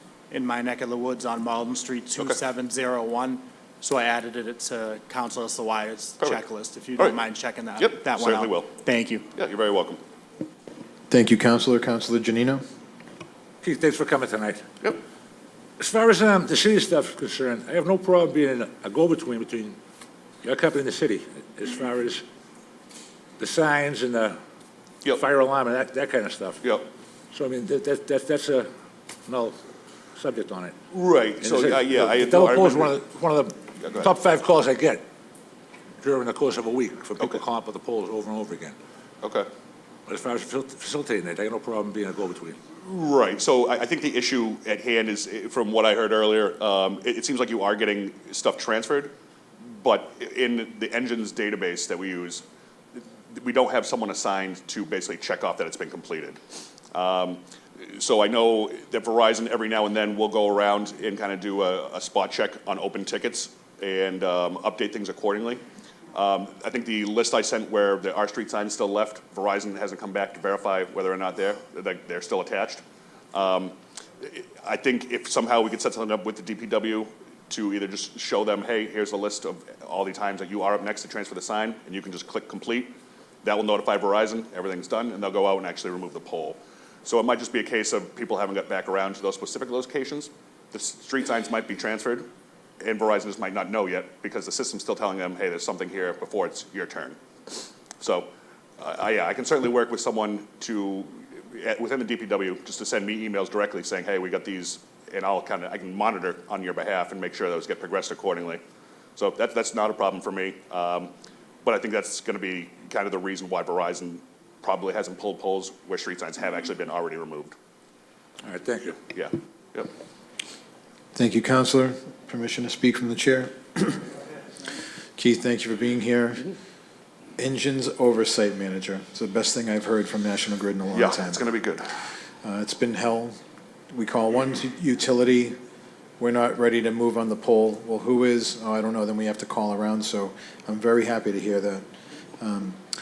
in my neck of the woods on Malden Street, 2701. So I added it to Counselor Sawyer's Perfect. checklist, if you All don't right. mind checking that, Yep, that one out. certainly will. Thank you. Yeah, you're very welcome. Thank you, Counselor. Counselor Janino? Keith, thanks for coming tonight. Yep. As far as um, the city staff is concerned, I have no problem being a go-between between your company and the city, as far as the signs and the Yep. fire alarm and that, that kind of stuff. Yep. So I mean, that, that, that- that's a, no, subject on it. Right, And so, it's a- uh, yeah, I. The double I poll is one remember- of, the- one of Yeah, go the ahead. top five calls I get during the course of a week, for Okay. people calling up with the polls over and over again. Okay. But as far as facil- facilitating it, I have no problem being a go-between. Right, so I, I think the issue at hand is, eh, from what I heard earlier, um, it, it seems like you are getting stuff transferred, but i- in the engines database that we use, we don't have someone assigned to basically check off that it's been completed. Um, So I know that Verizon every now and then will go around and kind of do a, a spot check on open tickets and um, update things accordingly. Um, I think the list I sent where the R Street sign is still left, Verizon hasn't come back to verify whether or not they're, that they're still attached. Um, I think if somehow we could set something up with the DPW to either just show them, hey, here's a list of all the times that you are up next to transfer the sign, and you can just click complete. That will notify Verizon, everything's done, and they'll go out and actually remove the pole. So it might just be a case of people haven't got back around to those specific locations. The s- street signs might be transferred, and Verizon just might not know yet, because the system's still telling them, hey, there's something here before it's your turn. So, I, I- yeah, I can certainly work with someone to, at- within the DPW, just to send me emails directly saying, hey, we got these, and I'll kind of, I can monitor on your behalf and make sure those get progressed accordingly. So that, that's not a problem for me. Um, But I think that's going to be kind of the reason why Verizon probably hasn't pulled polls where street signs have actually been already removed. All right, thank you. Yeah, yep. Thank you, Counselor. Permission to speak from the chair? Keith, thank you for being here. Engines Oversight Manager. It's the best thing I've heard from National Grid in a long time. Yeah, it's going to be good. Uh, It's been hell. We call one t- utility, we're not ready to move on the pole. Well, who is? Oh, I don't know, then we have to call around, so I'm very happy to hear that. Um,